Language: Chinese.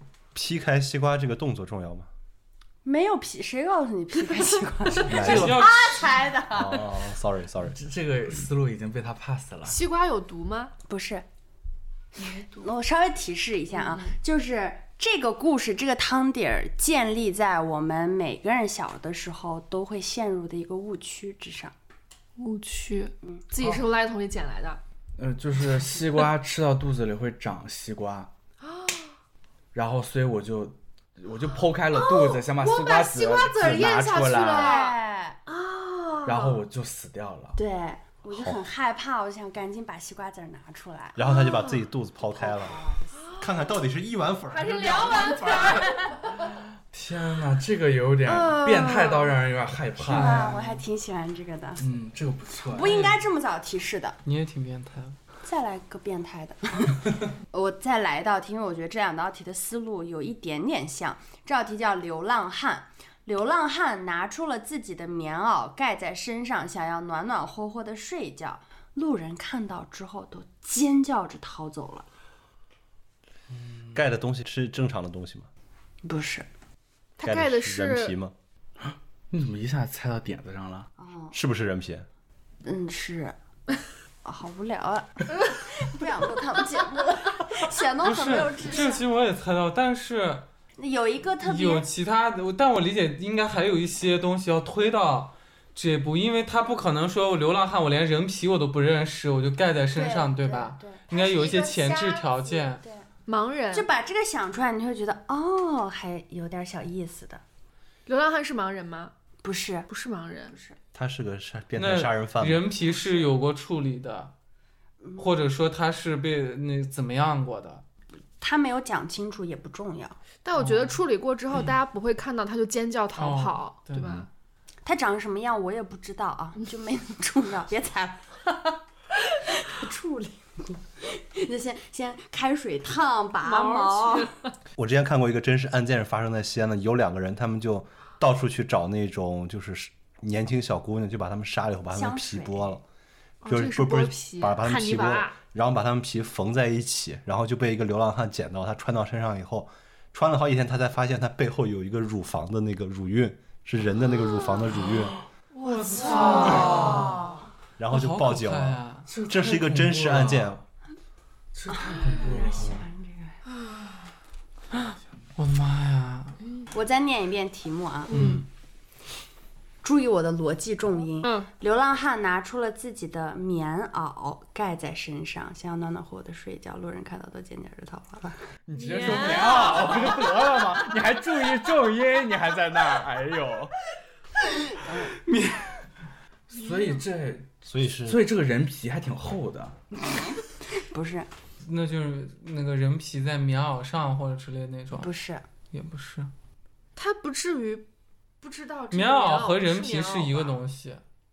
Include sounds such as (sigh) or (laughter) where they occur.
劈开西瓜这个动作重要吗？没有皮，谁告诉你皮开西瓜是来这了个要猜的？哦，sorry sorry，这这个思路已经被他 pass 了。西瓜有毒吗？ (laughs) 不是，我稍微提示一下啊，就是这个故事，这个汤底儿建立在我们每个人小的时候都会陷入的一个误区之上。误区，自己是从垃圾桶里捡来的。呃，就是 (laughs) 西瓜吃到肚子里会长西瓜，哦 (laughs) 然后所以我就我就剖开了肚子，想把哦我把瓜西籽瓜籽儿籽拿咽下出去来，了然后我就死掉了。对，我就很害怕，我就想赶紧把西瓜籽儿拿出来。然后他就把自己肚子剖开了，哦看看到底是一碗粉儿还是两碗粉儿。天哪，这个有点嗯变态到让人有点害怕。啊，我还挺喜欢这个的，嗯，这个不错。不应该这么早提示的。你也挺变态的。 (laughs) 再来个变态 (laughs) 的，我再来一道题，因为我觉得这两道题的思路有一点点像。这道题叫“流浪汉”，流浪汉拿出了自己的棉袄盖在身上，想要暖暖和和的睡觉。路人看到之后都尖叫着逃走了。盖的东西是正常的东西吗？不是，他盖盖的是人皮是吗？你怎么一下猜到点子上了？是不是人皮？嗯，是， (laughs) 啊好无聊 (laughs) 啊，不想录他们节目了， (laughs) 显得我不很没有是，智这个商。其实我也猜到，但是有一个特有别，其他的，但我理解应该还有一些东西要推到这一步，因为他不可能说我流浪汉，我连人皮我都不认识，我就盖在身上，对吧？？对，应该它是有一一个些前置瞎条子件对。盲人，就把这个想出来，你会觉得哦，还有点小意思的。流浪汉是盲人吗？不是，不是盲人，他是个杀变态那杀人犯吗？人皮是有过处理的，嗯或者说他是被那怎么样过的？他没有讲清楚也不重要。但我觉得处理过之后，大家不会看到他就尖叫逃跑，对嗯哦对嗯吧？他长什么样我也不知道啊，就没那么重要。别猜了， (laughs) 处理过，就先先开水烫拔毛毛去。我之前看过一个真实案件，发生在西安的，有两个人，他们就到处去找那种就是年轻小姑娘，就把她们杀了以后，把她们皮剥了，哦就这是个不是不剥是皮，把把她们汉皮尼剥拔，然后把她们皮缝在一起，然后就被一个流浪汉捡到，他穿到身上以后，穿了好几天，他才发现他背后有一个乳房的那个乳晕，是人的那个乳房的乳晕，我操！然后就报警好可怕了。呀这是一个真实案件，这太恐怖了。我的妈呀！我再念一遍题目啊，嗯，注意我的逻辑重音。嗯，流浪汉拿出了自己的棉袄盖在身上，想要暖暖和和的睡觉。路人看到都尖叫着逃跑了。你直接说棉袄不就得了吗？你还注意重音，你还在那儿，哎呦，棉。 (laughs) 所以这，所以是所以这个人皮还挺厚的。不是，那就是那个人皮在棉袄上或者之类的那种，不是，也不是。他不至于不知道这个棉袄和人皮是是一个西。东西，